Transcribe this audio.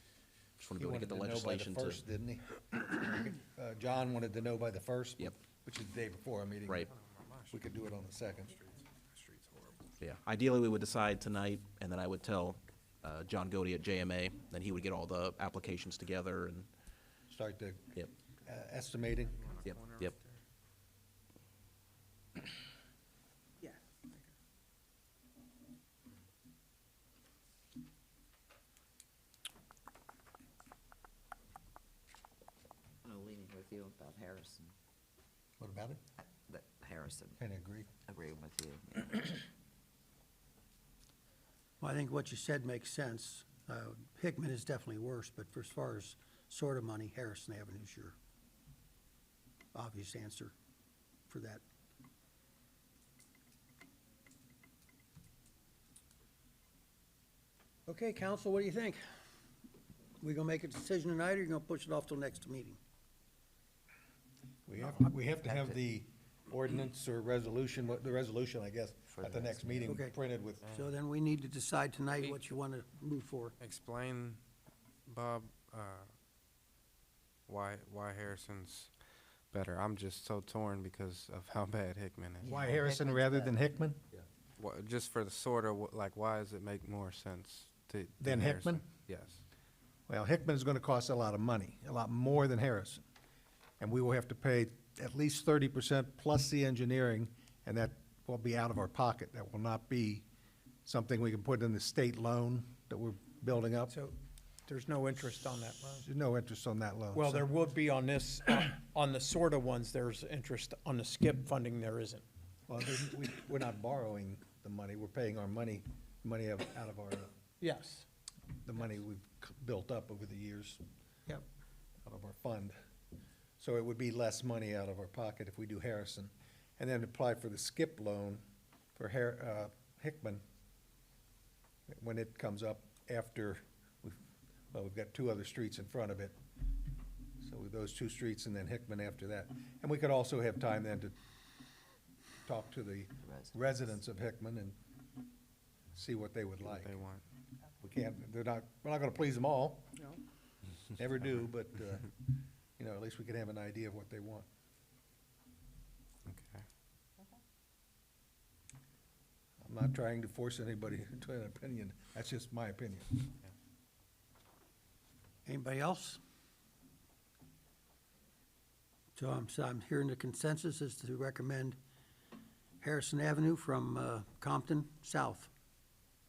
just want He to be able to wanted get the to know by the legislation to. first, didn't he? Uh, John wanted to know by the first. Yep. Which is the day before our meeting. Right. We could do it on the second. Yeah, ideally, we would decide tonight, and then I would tell uh, John Godey at JMA, then he would get all the applications together and, Start the yep, uh, estimating. yep, yep. Yeah. I'm leaning with you about Harrison, What about it? uh, that Harrison, Kind of agree. agreeing with you. Well, I think what you said makes sense. Uh, Hickman is definitely worse, but for as far as sort of money, Harrison Avenue is your obvious answer for that. Okay, council, what do you think? We gonna make a decision tonight, or you gonna push it off till next meeting? We have, we have to have the ordinance or resolution, what- the resolution, I guess, at the next meeting Okay. printed with, So then we need to decide tonight what you wanna move for. Explain, Bob, uh, why, why Harrison's better. I'm just so torn because of how bad Hickman is. why Harrison rather than Hickman? Wha just for the sort of, wh- like, why does it make more sense to? to Than Hickman? Harrison? Yes. Well, Hickman is going to cost a lot of money, a lot more than Harrison. And we will have to pay at least thirty percent plus the engineering, and that will be out of our pocket. That will not be something we can put in the state loan that we're building up. So there's no interest on that loan. There's no interest on that loan. Well, so- there would be on this, on the sorta ones, there's interest. On the skip funding, there isn't. Well, there's- we, we're not borrowing the money, we're paying our money, money of- out of our, Yes. the money we've c- built up over the years, Yep. out of our fund. So it would be less money out of our pocket if we do Harrison. And then apply for the skip loan for Har, uh, Hickman, when it comes up after, we've, well, we've got two other streets in front of it. So with those two streets and then Hickman after that. And we could also have time then to talk to the Residents. residents of Hickman and see what they would like. They want. We can't, they're not, we're not gonna please them all. Never do, but, uh, you know, at least we can have an idea of what they want. Okay. I'm not trying to force anybody into an opinion, that's just my opinion. Anybody else? So I'm, so I'm hearing the consensus is to recommend Harrison Avenue from uh, Compton south